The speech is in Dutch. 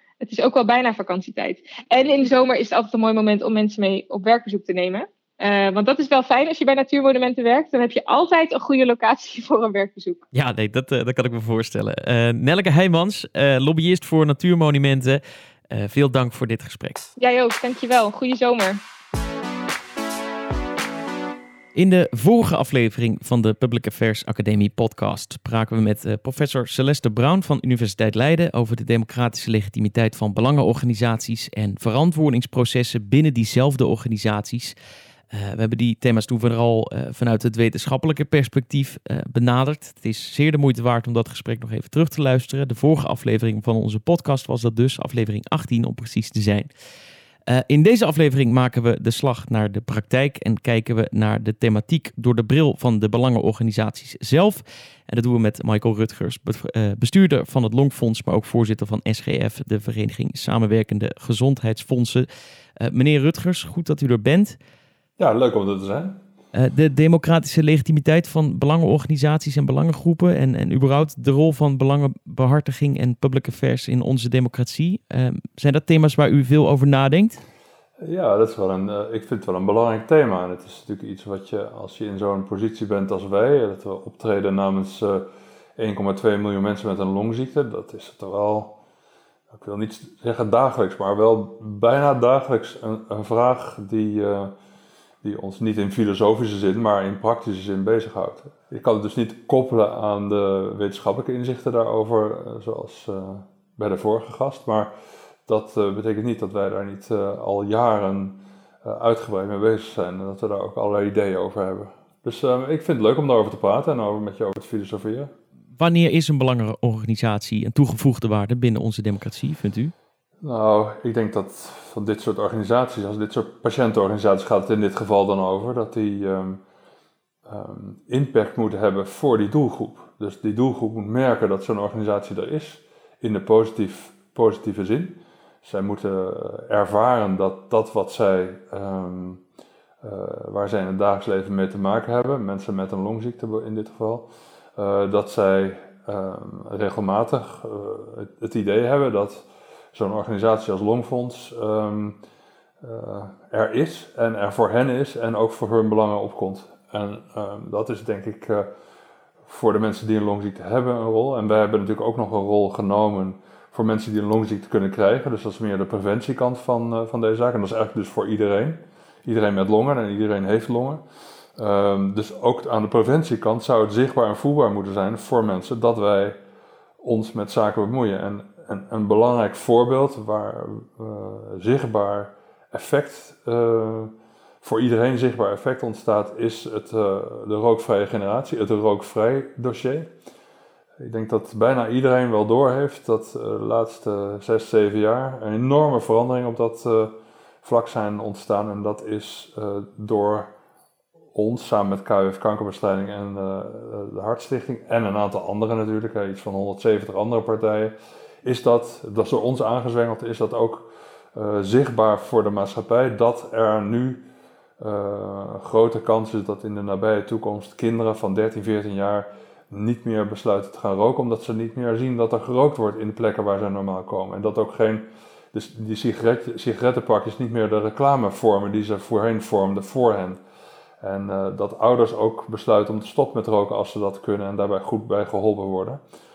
het is ook wel bijna vakantietijd. En in de zomer is het altijd een mooi moment om mensen mee op werkbezoek te nemen. Uh, want dat is wel fijn als je bij natuurmonumenten werkt. Dan heb je altijd een goede locatie voor een werkbezoek. Ja, nee, dat, uh, dat kan ik me voorstellen. Uh, Nelleke Heijmans, lobbyist voor natuurmonumenten. veel dank voor dit gesprek. Jij ook, dankjewel. Goede zomer. In de vorige aflevering van de Public Affairs Academie podcast spraken we met professor Celeste Brown van Universiteit Leiden over de democratische legitimiteit van belangenorganisaties en verantwoordingsprocessen binnen diezelfde organisaties. Uh, we hebben die thema's toen vooral uh, vanuit het wetenschappelijke perspectief benaderd. Het is zeer de moeite waard om dat gesprek nog even terug te luisteren. De vorige aflevering van onze podcast was dat dus, aflevering 18 om precies te zijn. In deze aflevering maken we de slag naar de praktijk en kijken we naar de thematiek door de bril van de belangenorganisaties zelf. En dat doen we met Michael Rutgers, bestuurder van het Longfonds, maar ook voorzitter van SGF, de Vereniging Samenwerkende Gezondheidsfondsen. Meneer Rutgers, goed dat u er bent. Ja, leuk om er te zijn. Uh, de democratische legitimiteit van belangenorganisaties en belangengroepen en, en überhaupt de rol van belangenbehartiging en public affairs in onze democratie. Uh, zijn dat thema's waar u veel over nadenkt? Ja, dat is wel een, uh, ik vind het wel een belangrijk thema. En het is natuurlijk iets wat je, als je in zo'n positie bent als wij, dat we optreden namens 1,2 miljoen mensen met een longziekte, dat is toch wel, ik wil niet zeggen dagelijks, maar wel bijna dagelijks een, een vraag die die ons niet in filosofische zin, maar in praktische zin bezighoudt. Je kan het dus niet koppelen aan de wetenschappelijke inzichten daarover, eh, zoals uh, bij de vorige gast, maar dat uh, betekent niet dat wij daar niet al jaren uitgebreid mee bezig zijn en dat we daar ook allerlei ideeën over hebben. Dus ik vind het leuk om daarover te praten en over met je over te filosoferen. Wanneer is een belangenorganisatie een toegevoegde waarde binnen onze democratie, vindt u? Nou, ik denk dat van dit soort organisaties, als dit soort patiëntenorganisaties gaat het in dit geval dan over, dat die uh, ehm, impact moet hebben voor die doelgroep. Dus die doelgroep moet merken dat zo'n organisatie er is, in de positief, positieve zin. Zij moeten ervaren dat dat wat zij, ehm, eh, waar zij in het dagelijks leven mee te maken hebben, mensen met een longziekte in dit geval, uh, dat zij ehm, regelmatig het, idee hebben dat zo'n organisatie als Longfonds um, er is en er voor hen is en ook voor hun belangen opkomt. En dat is denk ik voor de mensen die een longziekte hebben een rol. En wij hebben natuurlijk ook nog een rol genomen voor mensen die een longziekte kunnen krijgen. Dus dat is meer de preventiekant van, uh, van deze zaak. En dat is eigenlijk dus voor iedereen. Iedereen met longen en iedereen heeft longen. Um, dus ook aan de preventiekant zou het zichtbaar en voelbaar moeten zijn voor mensen dat wij ons met zaken bemoeien. En, en een belangrijk voorbeeld waar uh, zichtbaar effect, uh, voor iedereen zichtbaar effect ontstaat, is het, de rookvrije generatie, het rookvrij dossier. Ik denk dat bijna iedereen wel doorheeft dat de laatste zes, zeven jaar een enorme verandering op dat vlak zijn ontstaan. En dat is door ons samen met KUF Kankerbestrijding en de Hartstichting en een aantal anderen natuurlijk, iets van 170 andere partijen, is dat, dat door ons aangezwengeld, is dat ook zichtbaar voor de maatschappij dat er nu grote kans is dat in de nabije toekomst kinderen van 13, 14 jaar niet meer besluiten te gaan roken, omdat ze niet meer zien dat er gerookt wordt in de plekken waar ze normaal komen. En dat ook geen, dus die sigaret, sigarettenpakjes niet meer de reclame vormen die ze voorheen vormden voor hen. En uh, dat ouders ook besluiten om te stoppen met roken als ze dat kunnen en daarbij goed bij geholpen worden.